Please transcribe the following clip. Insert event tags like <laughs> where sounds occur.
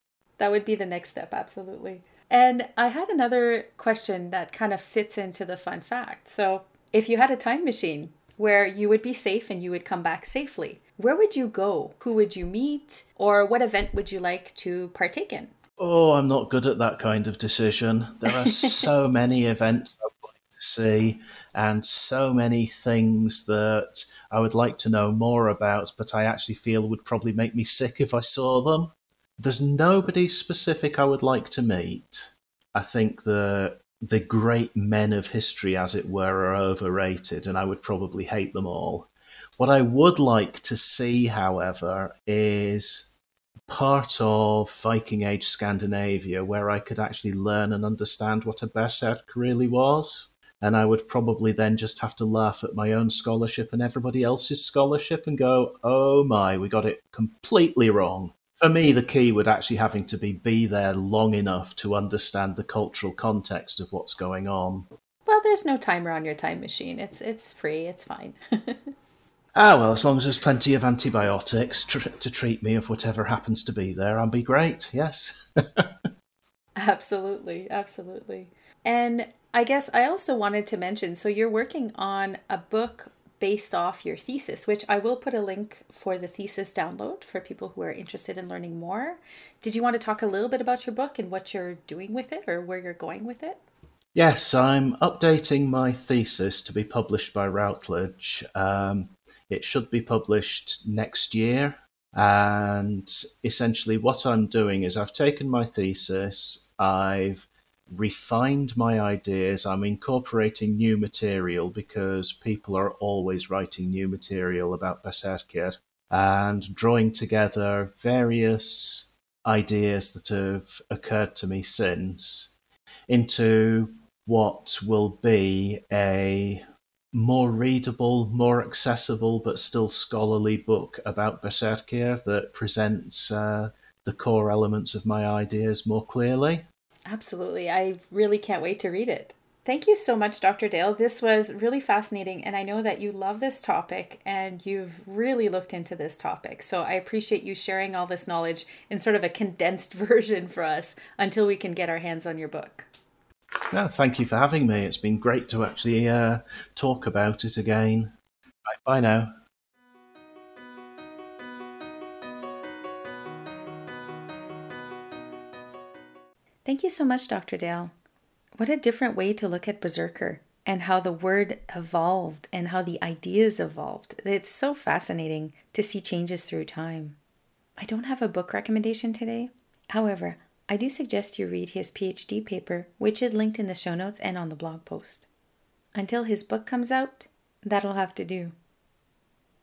That would be the next step, absolutely. And I had another question that kind of fits into the fun fact. So, if you had a time machine where you would be safe and you would come back safely, where would you go? Who would you meet? Or what event would you like to partake in? Oh, I'm not good at that kind of decision. There are <laughs> so many events I'd like to see and so many things that I would like to know more about, but I actually feel would probably make me sick if I saw them. There's nobody specific I would like to meet. I think the the great men of history, as it were, are overrated, and I would probably hate them all. What I would like to see, however, is part of Viking Age Scandinavia where I could actually learn and understand what a berserk really was. And I would probably then just have to laugh at my own scholarship and everybody else's scholarship and go, oh my, we got it completely wrong for me, the key would actually having to be be there long enough to understand the cultural context of what's going on. Well, there's no timer on your time machine. It's it's free. It's fine. <laughs> ah, well, as long as there's plenty of antibiotics tr- to treat me of whatever happens to be there, I'll be great. Yes. <laughs> absolutely, absolutely. And I guess I also wanted to mention. So you're working on a book based off your thesis, which I will put a link for the thesis download for people who are interested in learning more. Did you want to talk a little bit about your book and what you're doing with it or where you're going with it? Yes, I'm updating my thesis to be published by Routledge. Um, it should be published next year. And essentially, what I'm doing is I've taken my thesis, I've refined my ideas. I'm incorporating new material because people are always writing new material about Berserkir and drawing together various ideas that have occurred to me since into what will be a more readable, more accessible, but still scholarly book about Berserkir that presents uh, the core elements of my ideas more clearly. Absolutely. I really can't wait to read it. Thank you so much, Dr. Dale. This was really fascinating, and I know that you love this topic and you've really looked into this topic. So I appreciate you sharing all this knowledge in sort of a condensed <laughs> version for us until we can get our hands on your book. Yeah, thank you for having me. It's been great to actually uh, talk about it again. Right, bye now. Thank you so much, Dr. Dale. What a different way to look at Berserker and how the word evolved and how the ideas evolved. It's so fascinating to see changes through time. I don't have a book recommendation today. However, I do suggest you read his PhD paper, which is linked in the show notes and on the blog post. Until his book comes out, that'll have to do.